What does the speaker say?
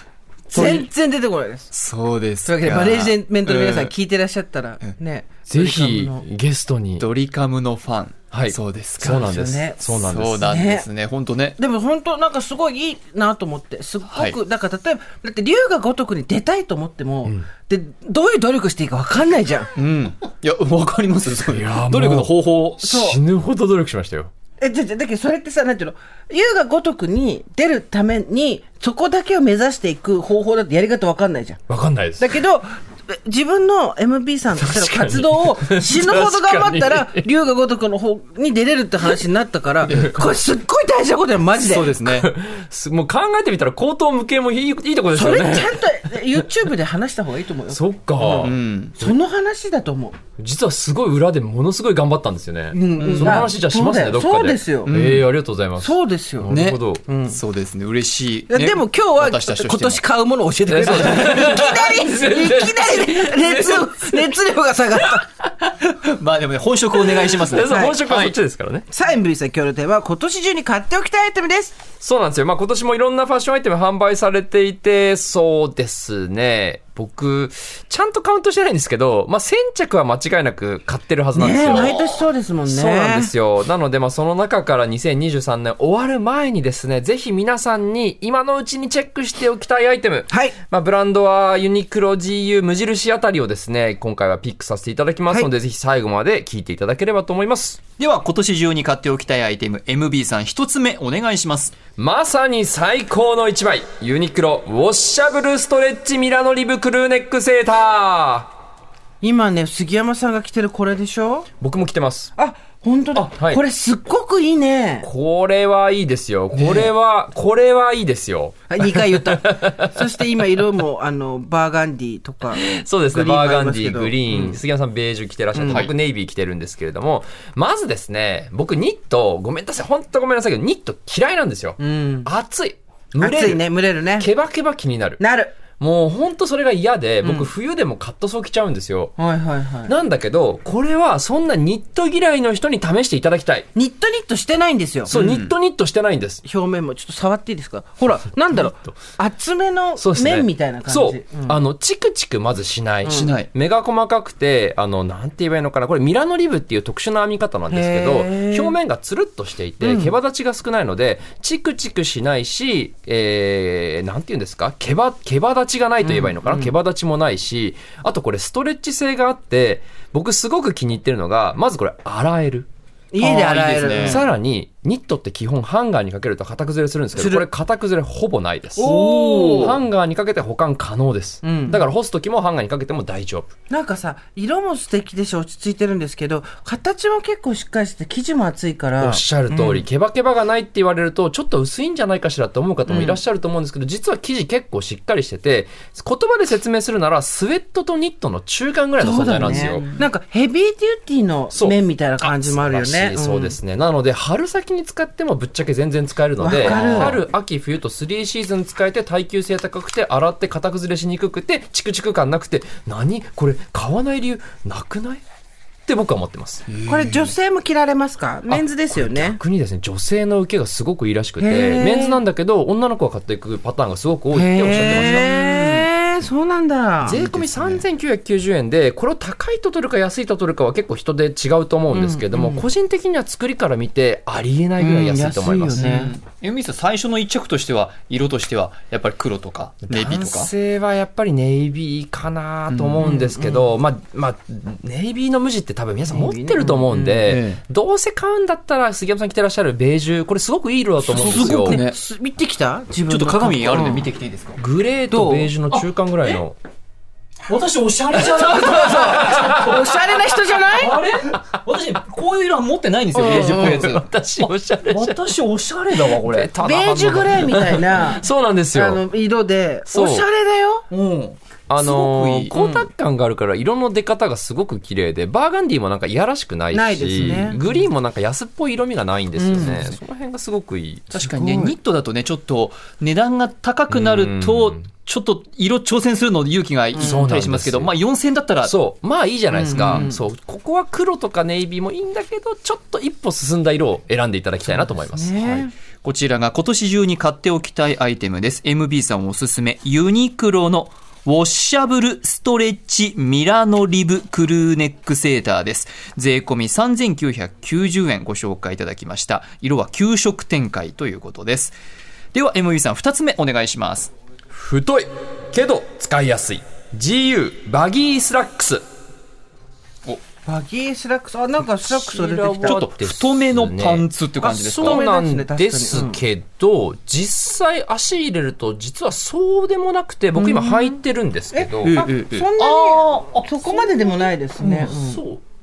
全然出てこないです。そうですというわけで、マネージメントの皆さんうん聞いてらっしゃったら、ね。ぜひドリカムの、ゲストに。ドリカムのファン。はい。そうですか。そうなんでですよねす。そうなんでそうす。なんですね。本当ね。でも本当なんかすごいいいなと思って、すっごく、はいだから例えば、だって龍が如くに出たいと思っても、で、どういう努力していいかわかんないじゃん。うん。いや、わかりますそういやもう努力の方法。死ぬほど努力しましたよ。え、じゃ、じゃ、だけどそれってさ、なんていうの龍が如くに出るために、そこだけを目指していく方法だってやり方わかんないじゃん。わかんないですだ。けど、自分の MB さんとしての確かに活動を死ぬほど頑張ったら確か、に龍が如くの方に出れるって話になったから、これすっごい大事なことだよ、マジで。そうですね。すもう考えてみたら、口頭無形もいいいいとこですそよれちね。ゃんと YouTube で話した方がいいと思うよ。そっか。うん。その話だと思う。実はすごい裏でものすごい頑張ったんですよね。その話じゃあしますね、そどうっだかよで。そうですよええありがとうございます。そうですよ。なるほど。そうですね。嬉しい。ねでも今日は、私たちとしても今年買うものを教えてくれた。いそうだねきなり、いきなり熱を、熱量が下がった。まあでもね、本職お願いします ね。そう本職はそっちですからね。さあ、MB さん今日のテーマは今年中に買っておきたいアイテムです。そうなんですよ。まあ今年もいろんなファッションアイテム販売されていて、そうですね。僕、ちゃんとカウントしてないんですけど、まあ先着は間違いなく買ってるはずなんですねえよ。毎年そうですもんね。そうなんですよ。なので、まあ、その中から2023年終わる前にですね、ぜひ皆さんに今のうちにチェックしておきたいアイテム。はいまあ、ブランドはユニクロ、GU、無印あたりをですね、今回はピックさせていただきますので、ぜひ最後まで聞いていただければと思います。では、今年中に買っておきたいアイテム、MB さん一つ目お願いします。まさに最高の一枚ユニクロウォッシャブルストレッチミラノリブクルーネックセーター今ね、杉山さんが着てるこれでしょ僕も着てますあ、本当だ。あはいこれすっごくいいね。これはいいですよこれは、これはいいですよはい、2回 言った。そして今色も、あの、バーガンディとか。そうですねグリーンバーもあガりまンすデけィどグリーン、杉山さんベージュ着てらっしゃって、僕ネイビー着てるんですけれどもまずですね僕ニットごめんなさい本当ごめんなさいけどニット嫌いなんですよ、うん。暑い蒸れ暑るいね、蒸れるね。ケバケバ気になるなる。もう本当それが嫌で僕冬でもカットソー着ちゃうんですよ、はいはいはい。なんだけど、これはそんなニット嫌いの人に試していただきたい。ニットニットしてないんですよ。そう、ニットニットしてないんです。表面もちょっと触っていいですかほら、なんだろう。厚めのそうですね。面みたいな感じ。そう。んあの、チクチクまずしない。しない目が細かくて、あの、なんて言えばいいのかな。これミラノリブっていう特殊な編み方なんですけど、へー表面がつるっとしていて、毛羽立ちが少ないので、チクチクしないし、えー、なんて言うんですか毛羽、毛羽立ちがないと言えばいいのかな。毛羽立ちもないし、あとこれストレッチ性があって、僕すごく気に入ってるのが、まずこれ洗える。家で洗えあーいいでする。ねさらにニットって基本ハンガーにかけると型崩れするんですけすど、るこれ型崩れほぼないです。おーハンガーにかけて保管可能です。うんだから干す時もハンガーにかけても大丈夫。なんかさ、色も素敵でしょ、落ち着いてるんですけど、形も結構しっかりしてて、生地も厚いから。おっしゃる通り、ケバケバがないって言われると、ちょっと薄いんじゃないかしらって思う方もいらっしゃると思うんですけど、実は生地結構しっかりしてて、言葉で説明するなら、スウェットとニットの中間ぐらいのそ素うだ材なんですねよ。。なんかヘビーデューティーのそう面みたいな感じもあるよ素晴らねしい。そうですね。なので、春先に使ってもぶっちゃけ全然使えるので、わかる春、秋、冬と3シーズン使えて耐久性高くて、洗って型崩れしにくくて、チクチク感なくて、何これ、買わない理由なくないって僕は思ってます。うんこれ女性も着られますかメンズですよね。逆にですね、女性の受けがすごくいいらしくて、へーメンズなんだけど、女の子が買っていくパターンがすごく多いっておっしゃってました。へー、そうなんだ。税込み3990円で、これを高いと取るか安いと取るかは結構人で違うと思うんですけれども、個人的には作りから見て、ありえないぐらい安いと思います。うん安いよねエミさん最初の一着としては色としてはやっぱり黒とかネイビーとか男性はやっぱりネイビーかなと思うんですけど、まあ、まあ、ネイビーの無地って多分皆さん持ってると思うんで、ネイビーねどうせ買うんだったら杉山さん着てらっしゃるベージュ、これすごくいい色だと思うん ですよ。すごくねねす見てきた自分ちょっと鏡あるんで見て。てきていいですかグレーとベージュの中間ぐらいの。私おしゃれじゃないおしゃれな人じゃないあれ私こういう色は持ってないんですよベージュっぽいやつ私おしゃれじゃん、私おしゃれだわこれベージュグレーみたいなそうなんですよ。あの、色で、おしそうゃれだよ。うんあのすごくいい光沢感があるから色の出方がすごく綺麗で、バーガンディーもなんかいやらしくないし、ないですねグリーンもなんか安っぽい色味がないんですよね。その辺がすごくいい。確かにねニットだとねちょっと値段が高くなるとうんちょっと色挑戦するの勇気がいったりしますけどうんまあ4000円だったらそう。まあいいじゃないですうか、んうんうんそう。ここは黒とかネイビーもいいんだけど、ちょっと一歩進んだ色を選んでいただきたいなと思います。ねこちらが今年中に買っておきたいアイテムです。MB さんおすすめ、ユニクロのウォッシャブルストレッチミラノリブクルーネックセーターです。税込み3990円ご紹介いただきました。色は給色展開ということです。では MB さん2つ目お願いします。太いけど使いやすい。GU バギースラックス。バギースラックス、あ、なんかスラックスが出てきた。ちょっと太めのパンツって感じですかあそうなんですけど、実際足入れると、実はそうでもなくて、僕今履いてるんですけど、えあそえええんあなに、そこまででもないですね。そう。